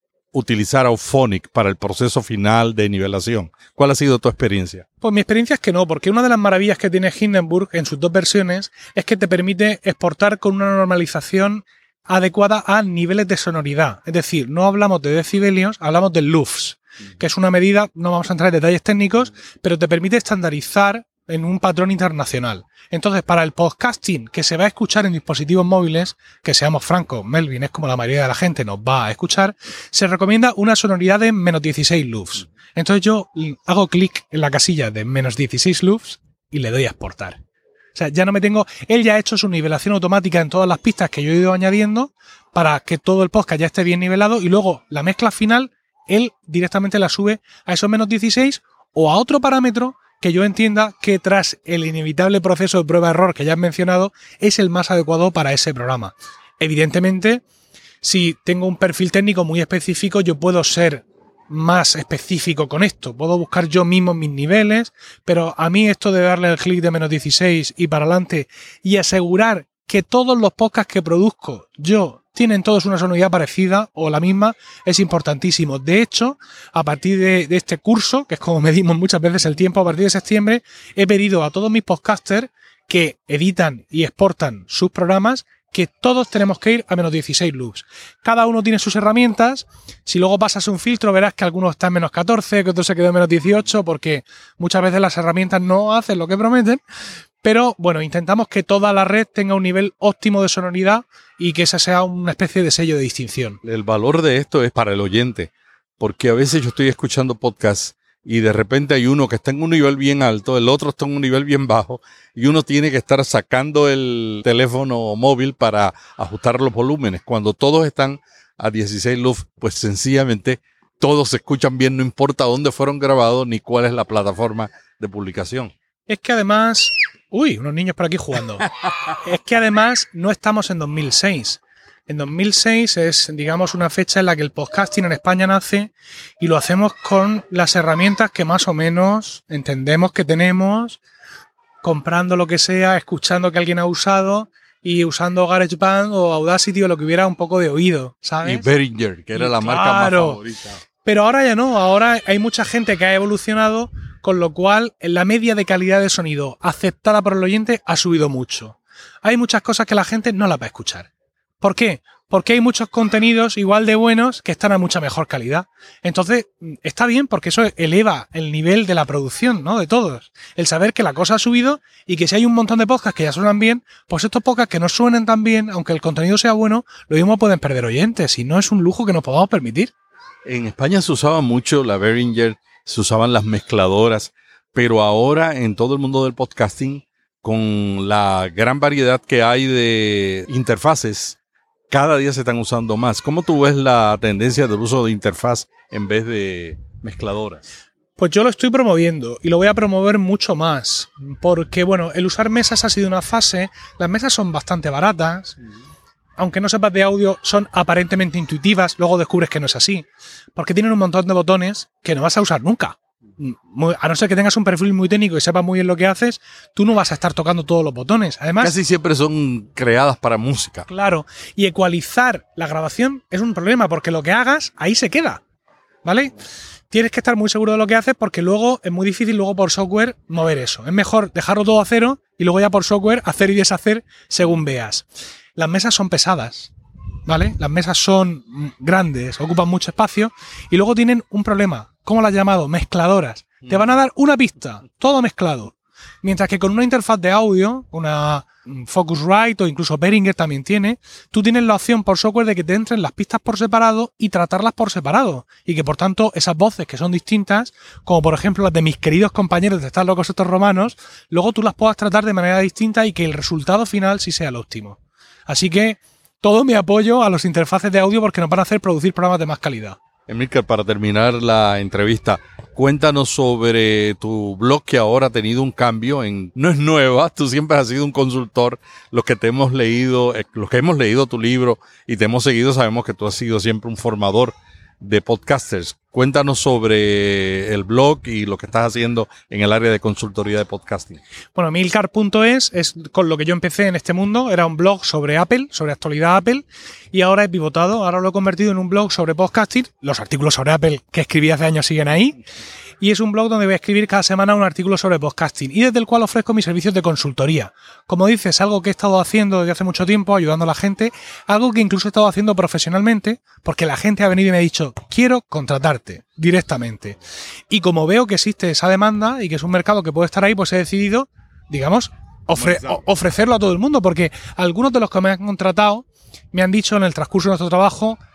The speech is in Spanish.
utilizar Auphonic para el proceso final de nivelación. ¿Cuál ha sido tu experiencia? Pues mi experiencia es que no, porque una de las maravillas que tiene Hindenburg en sus dos versiones es que te permite exportar con una normalización adecuada a niveles de sonoridad. Es decir, no hablamos de decibelios, hablamos de lufs que es una medida, no vamos a entrar en detalles técnicos, pero te permite estandarizar en un patrón internacional. Entonces, para el podcasting que se va a escuchar en dispositivos móviles, que seamos francos, Melvin es como la mayoría de la gente nos va a escuchar, se recomienda una sonoridad de menos 16 loops. Entonces yo hago clic en la casilla de menos 16 loops y le doy a exportar. O sea, ya no me tengo. Él ya ha hecho su nivelación automática en todas las pistas que yo he ido añadiendo para que todo el podcast ya esté bien nivelado y luego la mezcla final él directamente la sube a esos menos 16 o a otro parámetro que yo entienda que tras el inevitable proceso de prueba-error que ya has mencionado, es el más adecuado para ese programa. Evidentemente, si tengo un perfil técnico muy específico, yo puedo ser más específico con esto. Puedo buscar yo mismo mis niveles, pero a mí esto de darle el clic de menos 16 y para adelante y asegurar que todos los podcasts que produzco yo tienen todos una sonoridad parecida o la misma, es importantísimo. De hecho, a partir de, este curso, que es como medimos muchas veces el tiempo, a partir de septiembre, he pedido a todos mis podcasters que editan y exportan sus programas que todos tenemos que ir a menos 16 loops. Cada uno tiene sus herramientas. Si luego pasas un filtro, verás que algunos están en menos 14, que otros se quedan en menos 18, porque muchas veces las herramientas no hacen lo que prometen. Pero bueno, intentamos que toda la red tenga un nivel óptimo de sonoridad y que esa sea una especie de sello de distinción. El valor de esto es para el oyente, porque a veces yo estoy escuchando podcasts y de repente hay uno que está en un nivel bien alto, el otro está en un nivel bien bajo y uno tiene que estar sacando el teléfono móvil para ajustar los volúmenes. Cuando todos están a 16 luz, pues sencillamente todos se escuchan bien, no importa dónde fueron grabados ni cuál es la plataforma de publicación. Es que además, uy, unos niños por aquí jugando. es que además no estamos en 2006. En 2006 es, digamos, una fecha en la que el podcasting en España nace y lo hacemos con las herramientas que más o menos entendemos que tenemos, comprando lo que sea, escuchando que alguien ha usado y usando GarageBand o Audacity o lo que hubiera un poco de oído, ¿sabes? Y Behringer, que era la marca más favorita. Pero ahora ya no, ahora hay mucha gente que ha evolucionado, con lo cual la media de calidad de sonido aceptada por el oyente ha subido mucho. Hay muchas cosas que la gente no la va a escuchar. ¿Por qué? Porque hay muchos contenidos igual de buenos que están a mucha mejor calidad. Entonces, está bien porque eso eleva el nivel de la producción, ¿no? De todos. El saber que la cosa ha subido y que si hay un montón de podcasts que ya suenan bien, pues estos podcasts que no suenen tan bien, aunque el contenido sea bueno, lo mismo pueden perder oyentes y no es un lujo que nos podamos permitir. En España se usaba mucho la Behringer, se usaban las mezcladoras, pero ahora en todo el mundo del podcasting, con la gran variedad que hay de interfaces, cada día se están usando más. ¿Cómo tú ves la tendencia del uso de interfaz en vez de mezcladoras? Pues yo lo estoy promoviendo y lo voy a promover mucho más. Porque, bueno, el usar mesas ha sido una fase. Las mesas son bastante baratas. Aunque no sepas de audio, son aparentemente intuitivas. Luego descubres que no es así. Porque tienen un montón de botones que no vas a usar nunca a no ser que tengas un perfil muy técnico y sepas muy bien lo que haces, tú no vas a estar tocando todos los botones. Además, casi siempre son creadas para música. Claro, y ecualizar la grabación es un problema porque lo que hagas ahí se queda. ¿Vale? Tienes que estar muy seguro de lo que haces porque luego es muy difícil luego por software mover eso. Es mejor dejarlo todo a cero y luego ya por software hacer y deshacer según veas. Las mesas son pesadas, ¿vale? Las mesas son grandes, ocupan mucho espacio y luego tienen un problema. ¿Cómo las has llamado? Mezcladoras. Te van a dar una pista, todo mezclado. Mientras que con una interfaz de audio, una Focusrite o incluso Behringer también tiene, tú tienes la opción por software de que te entren las pistas por separado y tratarlas por separado. Y que por tanto esas voces que son distintas, como por ejemplo las de mis queridos compañeros de Estar Locos Estos Romanos, luego tú las puedas tratar de manera distinta y que el resultado final sí sea el óptimo. Así que todo mi apoyo a los interfaces de audio porque nos van a hacer producir programas de más calidad. Emilcar, para terminar la entrevista, cuéntanos sobre tu blog que ahora ha tenido un cambio en, no es nueva, tú siempre has sido un consultor, los que te hemos leído, eh, los que hemos leído tu libro y te hemos seguido sabemos que tú has sido siempre un formador de podcasters. Cuéntanos sobre el blog y lo que estás haciendo en el área de consultoría de podcasting. Bueno, milcar.es es con lo que yo empecé en este mundo. Era un blog sobre Apple, sobre actualidad Apple, y ahora he pivotado. Ahora lo he convertido en un blog sobre podcasting. Los artículos sobre Apple que escribí hace años siguen ahí y es un blog donde voy a escribir cada semana un artículo sobre podcasting y desde el cual ofrezco mis servicios de consultoría. Como dices, algo que he estado haciendo desde hace mucho tiempo, ayudando a la gente, algo que incluso he estado haciendo profesionalmente, porque la gente ha venido y me ha dicho, quiero contratarte directamente. Y como veo que existe esa demanda y que es un mercado que puede estar ahí, pues he decidido, digamos, ofrecerlo a todo el mundo, porque algunos de los que me han contratado me han dicho en el transcurso de nuestro trabajo,